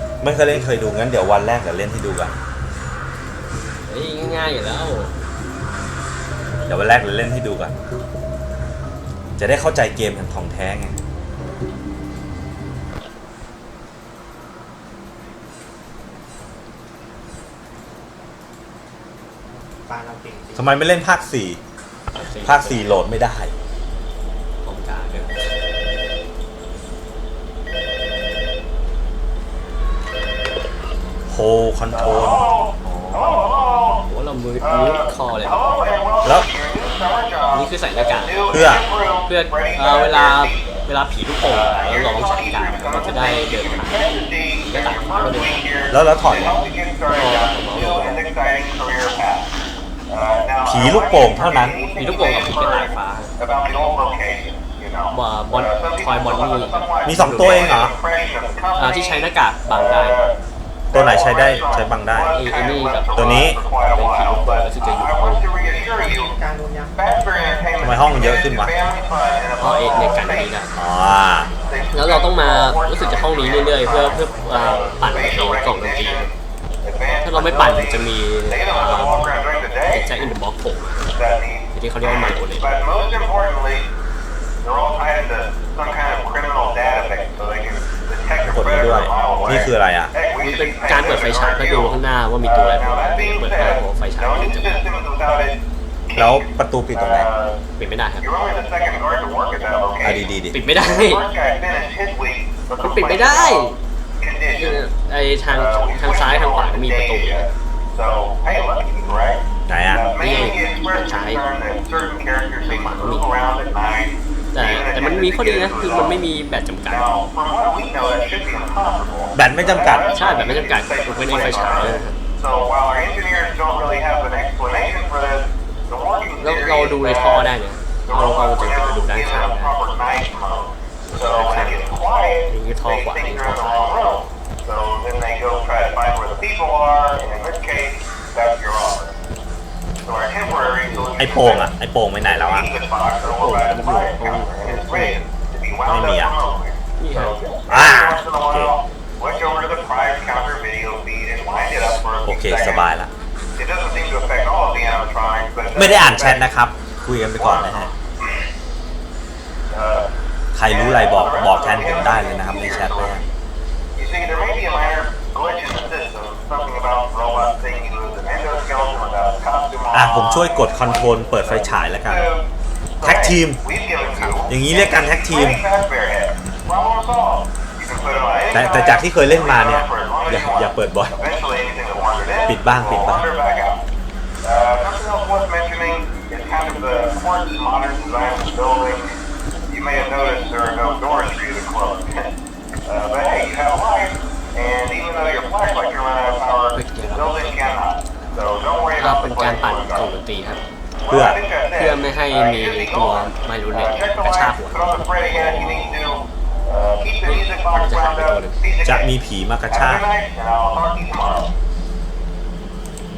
ไม่เคยเล่นเคยดูงั้นเดี๋ยววันแรกเดี๋ยวเล่นให้ดูกันเฮ้ยง่ายๆอยู่แล้วเดี๋ยววันแรกเราเล่นให้ดูกันจะได้เข้าใจเกมอย่างทองแท้ไงปลาเราเก่งจริงทำไมไม่เล่นภาคสี่ภาคสี่โหลดไม่ได้ ของกลางเนี่ย โฮคอนโทรลโอ้โหเรามือมือคอเลยแล้วนี่คือใส่หน้ากากเพื่อเพื่อเอ่อเวลาเวลาผีลูกโป่งอะแล้วเราต้องใส่หน้ากากมันจะได้เดินผ่านก็ตัดขาก็เดินแล้วแล้วถอดไงผีลูกโป่งเท่านั้นมีลูกโป่งกับผีกระต่ายฟ้าว่าบอลทอยบอลนี่มีสองตัวเองเหรออ่าที่ใช้หน้ากากบังได้ ตัวไหนใช้ได้ใช้บังได้ ไอ้ไอ้นี่กับตัวนี้ เป็นผีลูกโป่งก็คือจะอยู่ห้องการโดนยักษ์ทำไมห้องมันเยอะขึ้นวะ ห้องเอกในการนี้ได้อ๋อแล้วเราต้องมารู้สึกจะห้องนี้เรื่อยๆ เพื่อเพื่ออ่าปั่นไอ้กล่องดนตรีถ้าเราไม่ปั่นจะมีแจ็คอินเดอะบ็อกโผล่ที่เขาเรียกว่าไมโอเลน But most importantly, they're all tied into some kind of criminal database so they can detect ก a ดนี้ด้วย predator a mile away. นี่คืออะไรอะ Heck, we มัน should เป็น be การเปิดไฟฉายเพื่อดูข้างหน้าว่ามีตัวอะไร Now that being เปิดไฟ said, หัวไฟฉาย no มัน new จะ systems without it. แล้วประตูปิดตรงไหน Uh, ปิดไม่ได้ครับ you're only the second guard to work at that อะ location. ดีดีดีปิดไม่ได้ The first guy finished his week, but มัน the ปิดไม่ place ได้ condition. ไอทาง Uh, we ทางซ้าย switched ทางขวา over ก็มีประตู today, uh, So, hey, lucky, right? ไหนอะ Uh, mainly he expressed concern that certain characters seem to move around at night. แต่แต่มั นมีข้อดีนะคือมันไม่มีแบตจำกัด Now, from what we know, that should be impossible. แบตไม่จำกัด ใช่แบบไม่จำกัดยกเว้นไอ้ไฟฉายนะครับ So while our engineers don't really have an explanation for this, the working เรา theory เรา is ดูใน that ท่อได้เนี่ย the เอาเรา robots จะ will ดู never ด้าน be in ข้าง a ได้ proper night mode. So when it gets quiet, Những cái they kho quả think những they're in kho the quả. wrong room. So then they go try to find where the people are, and in this case, that's your office. So our temporary solution ไอ้โป่งอะไอ้โป่งไปไหนแล้วอะ is the box over by the fire counter, and it's ready to be wound Mấy mì à? up remotely. นี่ครับ À, Once in a while, switch over to the prior counter video feed and wind it up for a โอ few เค seconds. สบายละ It doesn't seem to affect all of the animatronics, but it does ไม่ได้อ่านแชท affect, นะครับ คุยกันไปก่อนนะฮะ uh, ใครรู้อะไรบอกบอกแทนผมได้เลยนะครับในแชทนะฮะ You see, there may be a minor glitch in the system, something about the robot thinking it was an endoskeleton without a costume on. อะผมช่วยกดคอนโทรลเปิดไฟฉายแล้วกัน So, แท็กทีม we've given you อย่างนี้เรียกการแท็กทีม Freddy Fazbear Head. Problem solved. You can put it on any แต่แต่จากที่เคยเล่นมาเนี่ย อย่าอย่าเปิดบ่อย Eventually, anything that wandered in ปิดบ้าง will ปิดบ้าง wander back out. Uh, something else worth mentioning is kind of the quirky modern design of the building. You may have noticed there are no doors for you to close. uh, but hey, you have light, and even though your flashlight can run out of power, the building cannot. So don't worry ครับ about เป็น the การ place ปั่น going กล่อง dark. ดนตรีครับเพื่อ Well, I think that's it. เพื่อไม่ให้ Uh, มี here's the ตัว code. ไม่รู้ Uh, เนี่ย check the กระชาก lights, หัว put on the Freddy head you need to. Uh, keep the music box wound up. Seize the จะ game. มีผีมากระ Have a ชาก good night, and I'll talk to you tomorrow.